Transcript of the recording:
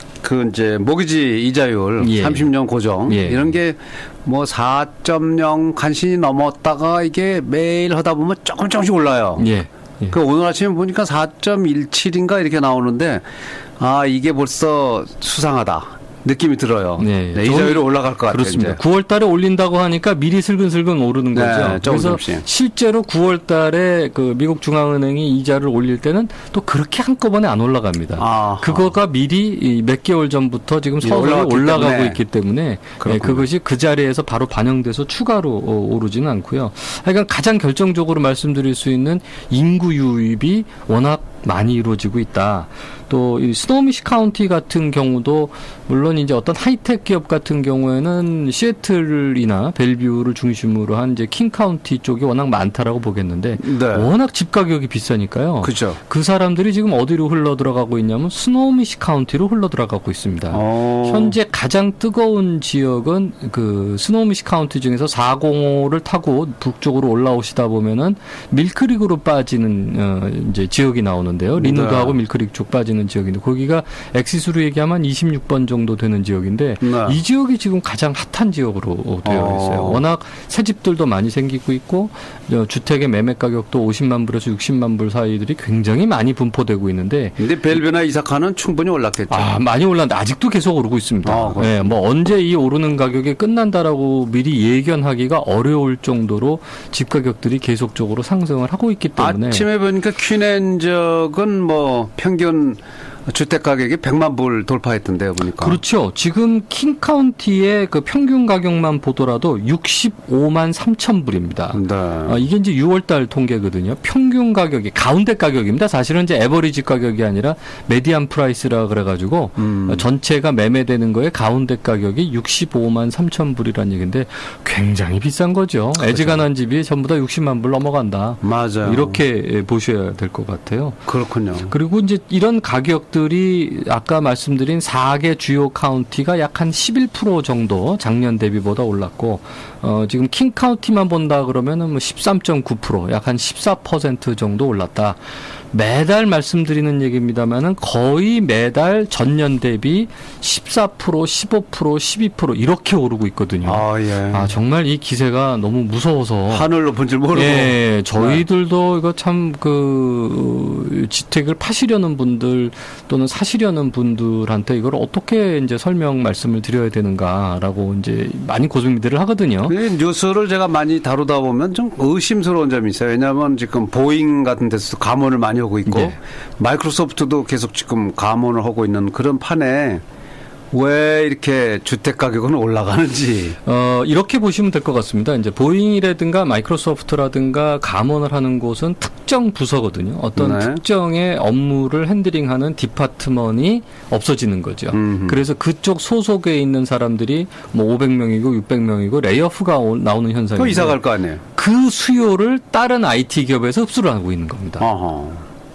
그 이제 모기지 이자율 예. 30년 고정 예. 이런 게 뭐 4.0 간신히 넘었다가 이게 매일 하다 보면 조금 조금씩 올라요. 예. 예. 그 오늘 아침에 보니까 4.17인가 이렇게 나오는데 아 이게 벌써 수상하다 느낌이 들어요. 네, 네, 저는 이자율이 올라갈 것 같아요. 그렇습니다. 이제. 9월 달에 올린다고 하니까 미리 슬근슬근 오르는 네, 거죠. 그래서 조금씩. 실제로 9월 달에 그 미국 중앙은행이 이자를 올릴 때는 또 그렇게 한꺼번에 안 올라갑니다. 아하. 그거가 미리 이몇 개월 전부터 지금 예, 서서히 올라가고 때문에. 있기 때문에 예, 그렇군요. 그것이 그 자리에서 바로 반영돼서 추가로 어, 오르지는 않고요. 하여간 가장 결정적으로 말씀드릴 수 있는 인구 유입이 워낙 많이 이루어지고 있다. 또 이 스노미시 카운티 같은 경우도 물론 이제 어떤 하이텍 기업 같은 경우에는 시애틀이나 벨뷰를 중심으로 한 이제 킹 카운티 쪽이 워낙 많다라고 보겠는데 네. 워낙 집 가격이 비싸니까요. 그죠. 그 사람들이 지금 어디로 흘러 들어가고 있냐면 스노미시 카운티로 흘러 들어가고 있습니다. 어. 현재 가장 뜨거운 지역은 그 스노미시 카운티 중에서 405를 타고 북쪽으로 올라오시다 보면은 밀크릭으로 빠지는 어 이제 지역이 나오는 데요. 리누드하고 네. 밀크릭 쪽 빠지는 지역인데 거기가 엑시스로 얘기하면 26번 정도 되는 지역인데 네. 이 지역이 지금 가장 핫한 지역으로 되어 어. 있어요. 워낙 새 집들도 많이 생기고 있고 어, 주택의 매매 가격도 50만 불에서 60만 불 사이들이 굉장히 많이 분포되고 있는데 근데 벨뷰나 이사카는 충분히 올랐겠죠. 아, 많이 올랐는데 아직도 계속 오르고 있습니다. 아. 예, 뭐 언제 이 오르는 가격이 끝난다라고 미리 예견하기가 어려울 정도로 집 가격들이 계속적으로 상승을 하고 있기 때문에 아침에 보니까 퀸앤 적은 뭐 평균 주택 가격이 100만 불 돌파했던데요, 보니까. 그렇죠. 지금 킹 카운티의 그 평균 가격만 보더라도 65만 3천 불입니다. 네. 아, 이게 이제 6월달 통계거든요. 평균 가격이 가운데 가격입니다. 사실은 이제 에버리지 가격이 아니라 메디안 프라이스라 그래가지고 음. 어, 전체가 매매되는 거에 가운데 가격이 65만 3천 불이라는 얘기인데 굉장히 비싼 거죠. 그렇죠. 애지간한 집이 전부 다 60만 불 넘어간다. 맞아요. 이렇게 보셔야 될 것 같아요. 그렇군요. 그리고 이제 이런 가격 들이 아까 말씀드린 4개 주요 카운티가 약 한 11% 정도 작년 대비보다 올랐고 어 지금 킹 카운티만 본다 그러면은 뭐 13.9%약 한 14% 정도 올랐다. 매달 말씀드리는 얘기입니다만은 거의 매달 전년 대비 14%, 15%, 12% 이렇게 오르고 있거든요. 아, 예. 아 정말 이 기세가 너무 무서워서 하늘 높은 줄 모르고. 예, 저희들도 이거 참그 지택을 파시려는 분들 또는 사시려는 분들한테 이걸 어떻게 이제 설명 말씀을 드려야 되는가라고 이제 많이 고민들을 하거든요. 그 뉴스를 제가 많이 다루다 보면 좀 의심스러운 점이 있어요. 왜냐하면 지금 보잉 같은 데서 감원을 많이 하고 있고 네. 마이크로소프트도 계속 지금 감원을 하고 있는 그런 판에 왜 이렇게 주택 가격은 올라가는지. 어, 이렇게 보시면 될 것 같습니다. 이제 보잉이라든가 마이크로소프트라든가 감원을 하는 곳은 특정 부서거든요. 어떤 네. 특정의 업무를 핸들링하는 디파트먼이 없어지는 거죠. 음흠. 그래서 그쪽 소속에 있는 사람들이 뭐 500명이고 600명이고 레이오프가 오- 나오는 현상이 또 이사 갈 거 아니에요. 그 수요를 다른 IT 기업에서 흡수를 하고 있는 겁니다. 어허.